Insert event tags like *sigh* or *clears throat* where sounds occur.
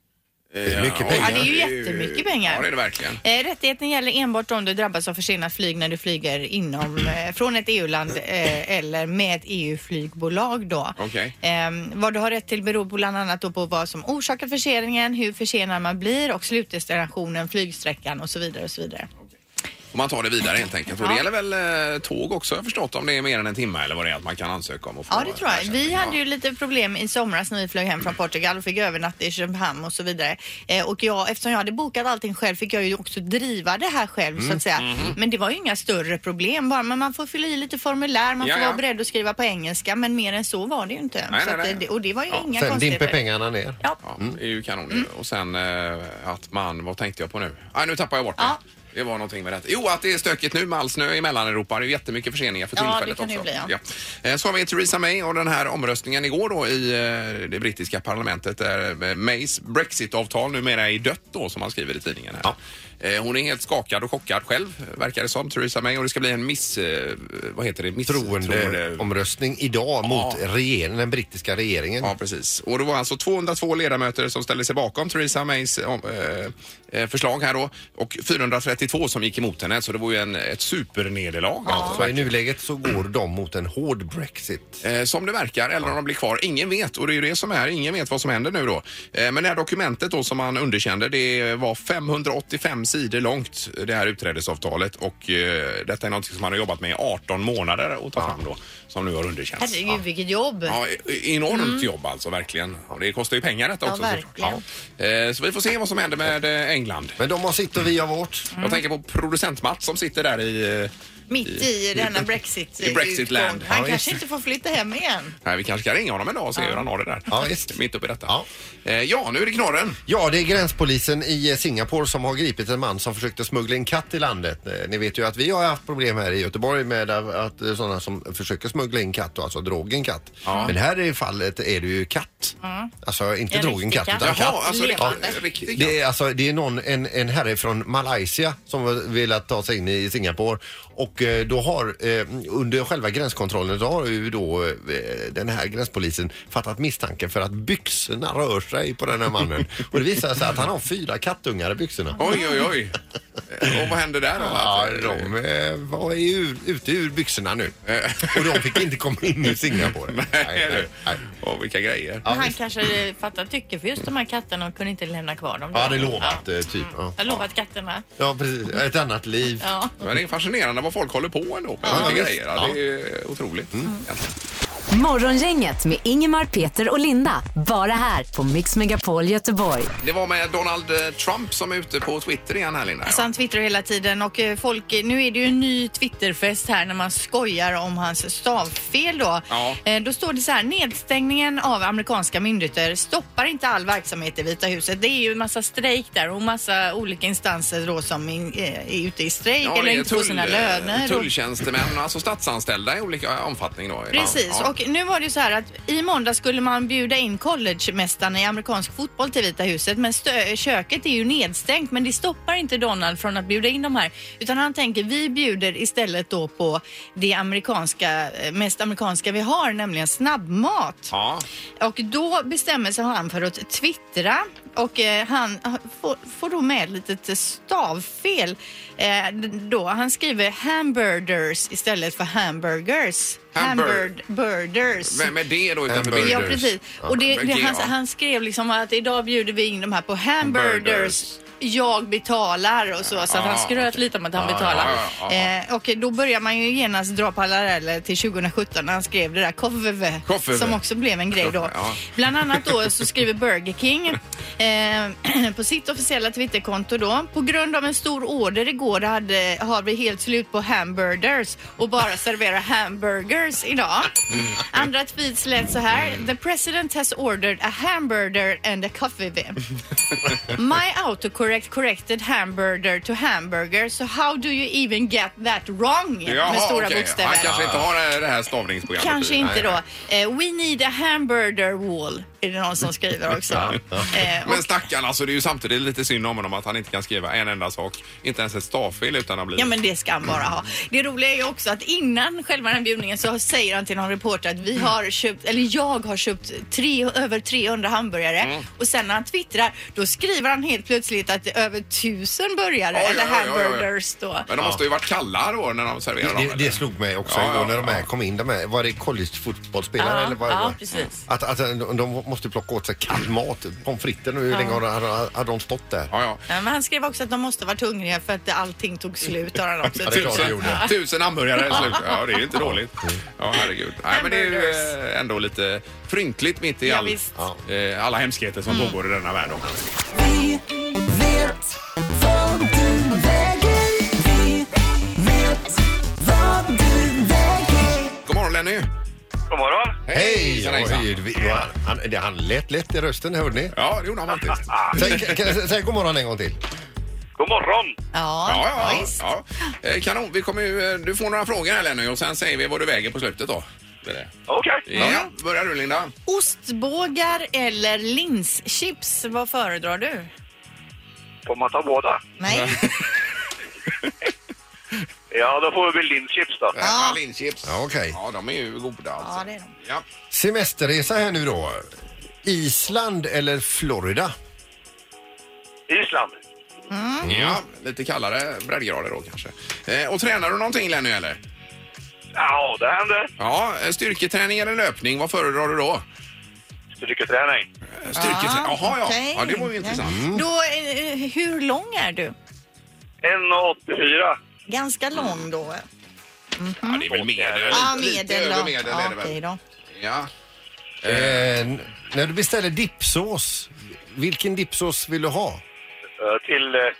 Det är mycket pengar. Ja, det är ju jättemycket pengar. Ja, det är det verkligen. Eh, rättigheten gäller enbart om du drabbas av försenat flyg när du flyger inom, eh, från ett EU-land eh, eller med ett EU-flygbolag då. Okej. Eh, vad du har rätt till beror bland annat då på vad som orsakar förseningen, hur försenad man blir och slutdestinationen, flygsträckan och så vidare och så vidare. Och man tar det vidare helt enkelt. Och det gäller väl eh, tåg också har jag förstått om det är mer än en timme eller vad det är att man kan ansöka om att få Ja, det tror jag. ersättning. Vi Ja. hade ju lite problem i somras när vi flög hem från Portugal och fick övernatta i Köpenhamn och så vidare. Eh, och jag, eftersom jag hade bokat allting själv fick jag ju också driva det här själv Mm, så att säga. mm-hmm. Men det var ju inga större problem bara. Men man får fylla i lite formulär, man Ja, får ja. vara beredd att skriva på engelska. Men mer än så var det ju inte. Nej, så nej, att, nej. eh, det- Och det var ju inga Sen dimper konstigheter. pengarna ner. Ja. Mm. Ja, det är ju kanon. ju. Och sen eh, att man, vad tänkte jag på nu? Ah, nu tappar jag bort det. Ja. Det var någonting med detta. Jo, att det är stökigt nu med all snö i Mellaneuropa. Det är ju jättemycket förseningar för Ja, det tillfället kan det ju också. bli, ja. ja. Eh, Så har vi Theresa May och den här omröstningen igår då i eh, det brittiska parlamentet där eh, Mays Brexit-avtal numera är dött då som man skriver i tidningen här. Eh, Hon är helt skakad och chockad själv, verkar det som, Theresa May. Och det ska bli en miss... eh, Vad heter det? Miss... Troendeomröstning omröstning idag mot regeringen, den brittiska regeringen. Ja, precis. Och det var alltså 202 ledamöter som ställde sig bakom Theresa Mays eh, eh, förslag här då och 432 som gick emot henne, så det var ju en, ett supernederlag. Alltså. Så i nuläget så går de mot en hård Brexit. Eh, Som det verkar, eller om de blir kvar. Ingen vet och det är ju det som är. Ingen vet vad som händer nu då. Eh, Men det här dokumentet då som man underkände, det var 585 fem sidor långt det här utträdesavtalet och eh, detta är något som man har jobbat med i 18 månader att ta fram då som nu har underkänts. Herregud, vilket jobb. Ja, e- enormt jobb alltså verkligen. Och det kostar ju pengar detta Ja, också verkligen. Ja. Eh, Så vi får se vad som händer med eh, England. Men de har sitt och vi har vårt. Jag tänker på producent Mats som sitter där i... eh, Mitt i denna brexit I Brexitland. Han Ja, kanske just inte får flytta hem igen. Nej, vi kanske kan ringa honom en dag och se hur han har det där. Ja, visst. Mitt uppe i detta. Ja. Eh, Ja, nu är det knorren. Ja, det är gränspolisen i Singapore som har gripit en man som försökte smuggla en katt i landet. Eh, Ni vet ju att vi har haft problem här i Göteborg med att- att eh, sådana som försöker smuggla in katt, och alltså drogen katt. Men här i fallet är det ju katt. Alltså inte En drogen riktig katt, katt. utan katt. Jaha, alltså Levande. rikt- riktigt. Det är, alltså, det är någon, en, en herre från Malaysia som har velat ta sig in i Singapore och eh, då har eh, under själva gränskontrollen då har ju då eh, den här gränspolisen fattat misstanke för att byxorna rör sig på den här mannen och det visar sig att han har fyra kattungar i byxorna. Oj, oj, oj. Eh, Och vad händer där då? Ja, de eh, var ju ute ur byxorna nu och de fick inte komma in i Singapore. Nej, nej, nej. Och vilka grejer. Men han kanske fattar tycke för just de här katterna och kunde inte lämna kvar dem. Ja, där. det är lovat eh, typ. Ja. Jag har lovat katterna. ja, precis. Ett annat liv. Ja. Men det är fascinerande vad folk håller på ändå. Ja, Ja, visst. grejer. Ja, det är otroligt. egentligen. Morgongänget med Ingemar, Peter och Linda. Bara här på Mix Megapol Göteborg. Det var med Donald eh, Trump som är ute på Twitter igen här Linda. Så Alltså, han twittrar hela tiden och eh, folk, nu är det ju en ny twitterfest här när man skojar om hans stavfel då. Ja. Eh, Då står det så här, nedstängningen av amerikanska myndigheter stoppar inte all verksamhet i Vita huset. Det är ju massa strejk där och massa olika instanser då som in- eh, är ute i strejk eller det är inte får sina löner. och- Tulltjänstemän, alltså statsanställda i olika eh, omfattning då. Precis, Ja. och nu var det ju så här att i måndag skulle man bjuda in collegemästarna i amerikansk fotboll till Vita huset men stö- köket är ju nedstängt men det stoppar inte Donald från att bjuda in de här utan han tänker vi bjuder istället då på det amerikanska, eh, mest amerikanska vi har nämligen snabbmat. Ja. Och då bestämmer sig han för att twittra och eh, han eh, får, får då med ett litet stavfel. Eh, d- då. Han skriver hamburgers istället för hamburgers. Hamburg- Hamburgers. Vem är det då utanför Hamburgers. Ja, bilden? precis. Och det, det, han, han skrev liksom att idag bjuder vi in de här på hamburgers. Hamburgers. Jag betalar och så, så att han Ah, skröt okej. lite om att han Ah, betalar. ja, ja, ja, Eh, och då börjar man ju genast dra paralleller till 2017 när han skrev det där Kofveve, Kofveve. som också blev en grej då. Ja. Bland annat då så skriver Burger King eh, *clears throat* på sitt officiella Twitterkonto då. På grund av en stor order igår hade, har vi helt slut på hamburgers och bara serverar hamburgers idag. Mm. Andra tweets lät så här. The president has ordered a hamburger and a coffee *laughs* beer. My autocorrect corrected hamburger to hamburger so how do you even get that wrong? med stora okej. bokstäver. Han kanske inte har eh, det här stavningsprogrammet. Kanske i. inte då. Eh, we need a hamburger wall, är det någon som skriver också. eh, och, Men stackarn, alltså det är ju samtidigt lite synd om honom att han inte kan skriva en enda sak. Inte ens ett stavfel utan han blir... ja men det ska han bara ha. Det roliga är ju också att innan själva den här bjudningen så säger han till någon reporter att vi har köpt, eller jag har köpt tre, över 300 hamburgare Mm. och sen när han twittrar då skriver han helt plötsligt att det är över 1000 burgare Oj, eller oj, oj, oj, oj. hamburgers då. Men de måste ju varit kalla då när de serverar dem. Det, det, eller? det slog mig också Ja, igår ja, när de här ja. kom in. De här, var det collegefotbollsspelare Ja, eller vad det ja, var? precis. Att, att de de måste plocka åt sig kall mat. Pommes fritesen, hur länge har de- har, har de stått där? Ja, ja. Ja, Men han skrev också att de måste ha varit hungriga för att allting tog slut har han också Ja, det är klart det Tusen, gjorde. tusen hamburgare i slutet. Ja, det är ju inte dåligt. Ja, herregud. Nej, men det är ju Hamburgers. eh, ändå lite fryntligt mitt i Ja, all, visst. eh, alla hemskheter som pågår i denna värld. också. Vi vet vad du väger. Vi vet vad du väger. God morgon Lenny! God morgon. Hej! Hejsan, Oj, hejsan. det- vi- han, han, det- han lät lätt i rösten, hörde ni? Ja, det gjorde han faktiskt. Säg, kan- kan- säg god morgon en gång till. God morgon. Ja, Ja, ja, visst. ja. Eh, Kanon. Vi kommer ju, eh, du får några frågor här Lenny och sen säger vi vad du väger på slutet då. Det är det. Okej. Ja, börjar du Linda. Ostbågar eller linschips, vad föredrar du? Får man ta båda? Nej, Ja, då får vi väl linschips då. Ja. Linchips. Ja, okej. Äh, Ja, de är ju goda alltså. ja det är de. Ja. Semesterresa här nu då. Island eller Florida? Island. ja, lite kallare breddgrader då kanske. Eh, och tränar du någonting Lenny eller? Ja, det händer. Ja, eh, styrketräning eller löpning, vad föredrar du då? Eh, Styrketräning. Styrketräning, jaha ja. okej. Mm. ja. Det var ju intressant. Då, eh, hur eh, lång är du? 1,84. Ganska lång då. Ja, det är väl medel. Ja, Lite medel över då. medel Ja, är det okej väl. då. Ja. Eh, n- när du beställer dipsås, vilken dipsås vill du ha? eh, Till... eh,